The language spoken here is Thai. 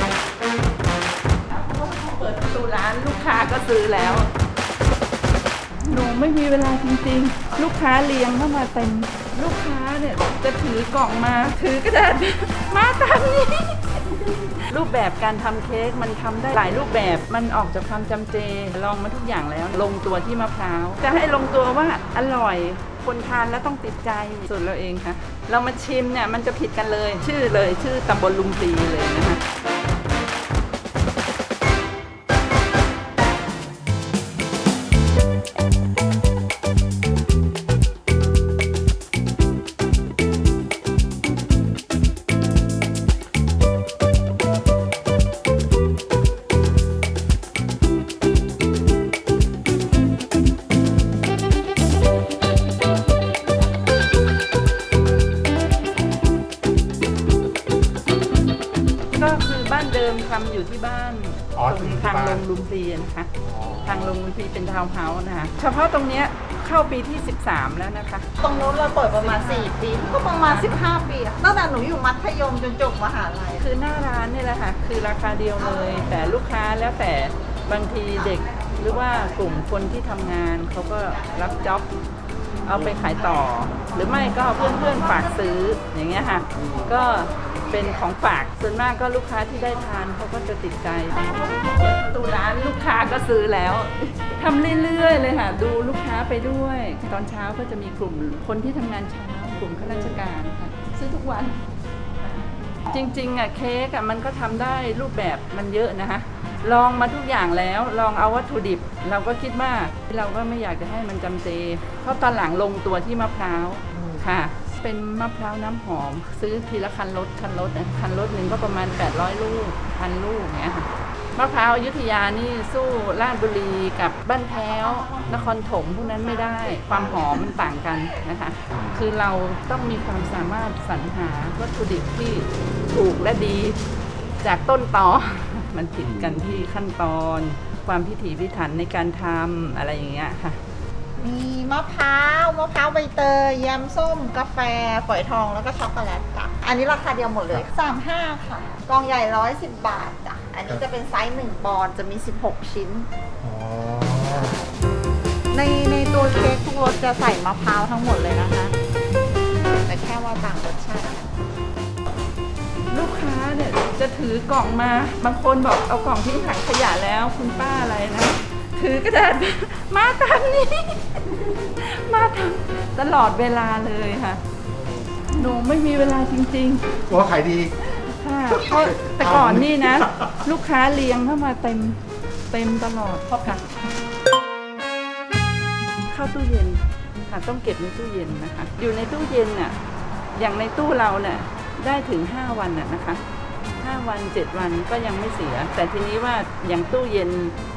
เปิดประตูร้านลูกค้าก็ซื้อแล้ว หนูไม่มีเวลาจริงๆ ลูกค้าเลี้ยงเข้ามาเต็ม ลูกค้าเนี่ยจะถือกล่องมาถือกระดาษมาตามนี้ รูปแบบการทำเค้กมันทำได้หลายรูปแบบ มันออกจากความจำเจ ลองมาทุกอย่างแล้ว ลงตัวที่มะพร้าว จะให้ลงตัวว่าอร่อย คนทานแล้วต้องติดใจส่วนเราเองค่ะ เรามาชิมเนี่ยมันจะผิดกันเลย ชื่อเลยชื่อตำบลลุงตีเลยนะคะ บ้านเดิมทำอยู่ที่บ้านอ๋อตรงอยู่ที่ทางบ้านลงลุมตีนะคะ ทางลงลุมตีเป็นทาวน์เฮาส์นะคะ เฉพาะตรงเนี้ยเข้าปีที่ 13 แล้วนะคะ ตรงนู้นเราเปิดประมาณ 4 ปีก็ประมาณ 15 ปีอะตั้งแต่หนูอยู่มัธยมจนจบมหาลัยคือหน้าร้านเนี่ยแหละค่ะ คือราคาเดียวเลย แต่ลูกค้าแล้วแต่บางทีเด็กหรือว่ากลุ่มคนที่ทำงานเขาก็รับจ็อบเอาไปขายต่อ หรือไม่ก็เพื่อนๆฝากซื้ออย่างเงี้ยค่ะ ก็ เป็นของฝาก ส่วนมากก็ลูกค้าที่ได้ทานเขาก็จะติดใจเปิดประตูร้านลูกค้าก็ซื้อแล้วทำเรื่อยๆเลยค่ะ ดูลูกค้าไปด้วย ตอนเช้าก็จะมีกลุ่มคนที่ทำงานเช้ากลุ่มข้าราชการค่ะซื้อทุกวัน จริงๆอะเค้กอะมันก็ทำได้รูปแบบมันเยอะนะคะลองมาทุกอย่างแล้วลองเอาวัตถุดิบ เราก็คิดว่าเราก็ไม่อยากจะให้มันจำเจ เพราะตอนหลังลงตัวที่มะพร้าวค่ะ เป็นมะพร้าวน้ำหอม ซื้อทีละคันรถคันรถคันรถหนึ่งก็ประมาณ 800 ลูกพันลูกเงี้ยค่ะมะพร้าวยุธยานี่สู้ราชบุรีกับบ้านแพ้วนครถมพวกนั้นไม่ได้ความหอมมันต่างกันนะคะ คือเราต้องมีความสามารถสรรหาวัตถุดิบที่ถูกและดีจากต้นตอมันผิดกันที่ขั้นตอน ความพิถีพิถันในการทำอะไรอย่างเงี้ยค่ะ มีมะพร้าวมะพร้าวใบเตยแยมส้ม กาแฟฝอยทองแล้วก็ช็อกโกแลตจ้ะอันนี้ราคาเดียวหมดเลย 35 ค่ะ กล่องใหญ่ 110 บาทจ้ะอันนี้จะเป็นไซส์1ปอนด์จะมี 16 ชิ้น อ๋อ ในในตัวเค้กทุกรสจะใส่มะพร้าวทั้งหมดเลยนะคะ แต่แค่ว่าต่างรสชาติกันลูกค้าเนี่ยจะถือกล่องมา บางคนบอกเอากล่องทิ้งถังขยะแล้วคุณป้าอะไรนะ ถือกระดาษมาตามนี้ มาทำตลอดเวลาเลยค่ะ หนูไม่มีเวลาจริงๆว่าขายดีค่ะเพราะแต่ก่อนนี่นะ ลูกค้าเลี้ยงเข้ามาเต็มเต็มตลอดค่ะเข้าตู้เย็นค่ะต้องเก็บในตู้เย็นนะคะ อยู่ในตู้เย็นน่ะอย่างในตู้เราเนี่ยได้ถึง 5 วันน่ะนะคะ 5 วัน 7 วันก็ยังไม่เสีย แต่ทีนี้ว่าอย่างตู้เย็น